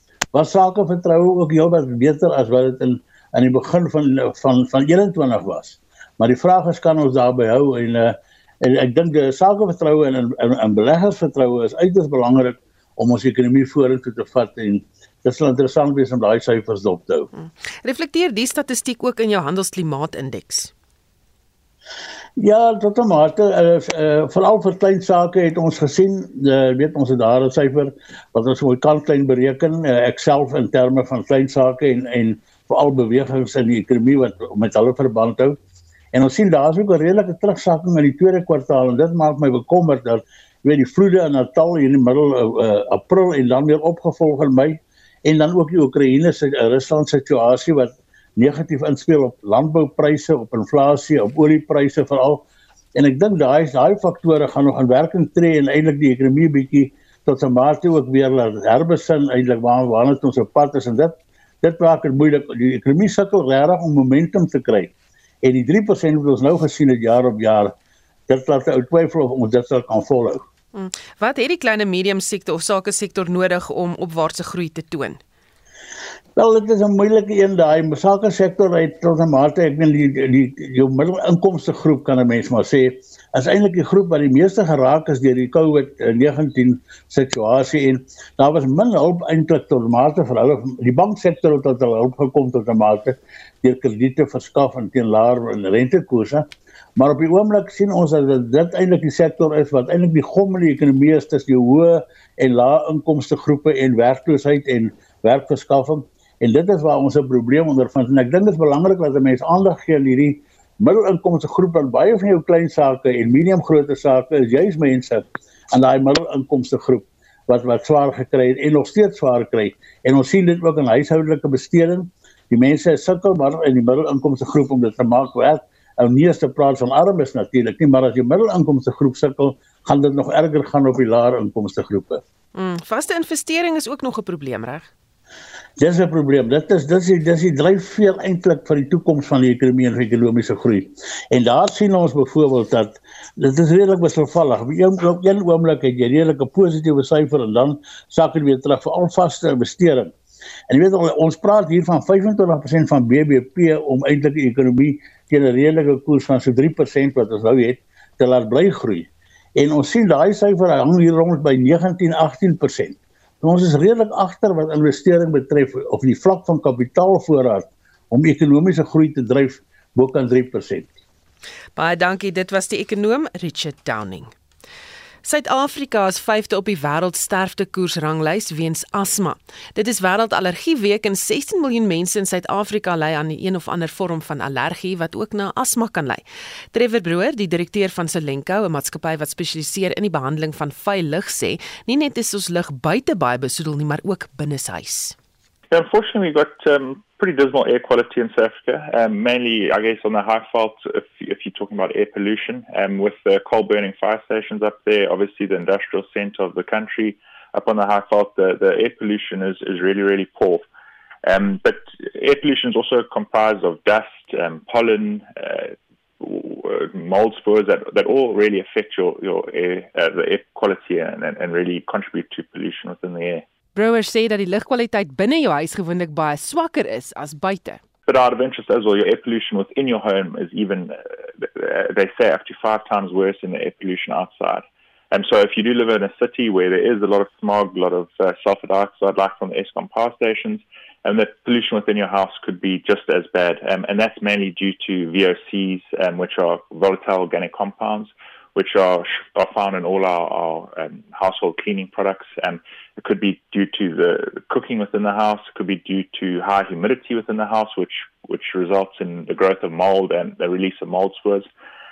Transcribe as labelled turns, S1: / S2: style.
S1: was sakevertroue ook heelwat beter as wat dit in aan die begin van van van 21 was. Maar die vraag is kan ons daarby hou en uh, en ek dink die sakevertroue en en, en beleggersvertroue is uiters belangrik om ons ekonomie vorentoe te vat en dit sal interessant wees om daai syfers dop te hou. Hmm.
S2: Reflekteer die statistiek ook in jou handelsklimaatindeks?
S1: Ja, tot 'n mate uh, uh, veral vir klein sake het ons gesien, uh, weet ons het daar 'n syfer wat ons moet kan klein bereken, uh, ek self in terme van klein sake en en veral bewegings in die ekonomie wat met hulle verband hou. En ons sien daar's ook 'n redelike terugsakking in die tweede kwartaal en dit maak my bekommerd dat weet die vloede in Natal in die middel uh, April en dan weer opgevolg in Mei en dan ook die Oekraïne se uh, Rusland situasie wat negatief inspel op landboupryse, op inflasie, op oliepryse veral. En ek dink daai daai faktore gaan nog in werking tree en eintlik die ekonomie bietjie tot 'n mate ook weer herbesin eintlik waar waar ons op pad is en dit dit maak dit moeilik die ekonomie sukkel regtig om momentum te kry. En die 3% wat ons nou gesien het jaar op jaar, dit laat ou twyfel of ons dit sal kan volhou.
S2: Hmm. Wat het die klein en medium sektor of sake sektor nodig om opwaartse groei te toon?
S1: Wel dit is 'n moeilike een daai sake sektor het tot 'n mate ek wil die die jou middelinkomste groep kan 'n mens maar sê is eintlik die groep wat die meeste geraak is deur die COVID-19 situasie en daar was min hulp eintlik tot mate vir hulle die banksektor het tot hulle hulp gekom tot 'n mate deur krediete verskaf en teen laer rentekoerse Maar op die oomblik sien ons dat dit eintlik die sektor is wat eintlik die gommende ekonomie is tussen die hoë en lae inkomste groepe en werkloosheid en werkverskaffing. En dit is waar ons 'n probleem ondervind. En ek dink dit is belangrik dat 'n mens aandag gee aan hierdie middelinkomste groep want baie van jou klein sake en medium grootte sake is juis mense aan daai middelinkomste groep wat wat swaar gekry het en nog steeds swaar kry. En ons sien dit ook in huishoudelike besteding. Die mense sukkel maar in die middelinkomste groep om dit te maak werk ou nie eens te praat van armes natuurlik nie, maar as jy middelinkomste groep sukkel, gaan dit nog erger gaan op die lae inkomste groepe.
S2: Mm, vaste investering is ook nog 'n probleem, reg?
S1: Dis 'n probleem. Dit is dis die dis die dryfveer eintlik vir die toekoms van die ekonomie en ekonomiese groei. En daar sien ons byvoorbeeld dat dit is redelik wisselvallig. Op een op een oomblik het jy redelik 'n positiewe syfer en dan sak dit weer terug vir al vaste investering. En jy weet ons praat hier van 25% van BBP om eintlik die ekonomie teen 'n redelike koers van so 3% wat ons nou het te laat bly groei. En ons sien daai syfer hang hier rond by 19-18%. Ons is redelik agter wat investering betref of die vlak van kapitaalvoorraad om ekonomiese groei te dryf bo kan 3%.
S2: Baie dankie, dit was die ekonom Richard Downing. Suid-Afrika is vyfde op die wêreldsterftekoersranglys weens asma. Dit is wêreldallergieweek en 16 miljoen mense in Suid-Afrika ly aan 'n of ander vorm van allergie wat ook na asma kan lei. Trevor Broer, die direkteur van Selenko, 'n maatskappy wat spesialiseer in die behandeling van vuil lug, sê, nie net is ons lug buite baie besoedel nie, maar ook binne huis.
S3: Yeah, unfortunately, we've got um, pretty dismal air quality in South Africa, um, mainly, I guess, on the high fault if, if you're talking about air pollution. Um, with the coal burning fire stations up there, obviously the industrial centre of the country, up on the high fault, the, the air pollution is, is really, really poor. Um, but air pollution is also comprised of dust, um, pollen, uh, mold spores that, that all really affect your, your air, uh, the air quality and, and really contribute to pollution within the air.
S2: Brouwer sê dat die lugkwaliteit binne jou huis gewoonlik baie swakker is as buite.
S3: But out of interest as well, your air pollution within your home is even, uh, they say, up to five times worse than the air pollution outside. And so if you do live in a city where there is a lot of smog, a lot of uh, sulfur dioxide, like from the ESCOM power stations, and the pollution within your house could be just as bad. Um, and that's mainly due to VOCs, um, which are volatile organic compounds, which are, are found in all our, our um, household cleaning products. And it could be due to the cooking within the house. It could be due to high humidity within the house, which which results in the growth of mold and the release of mold spores.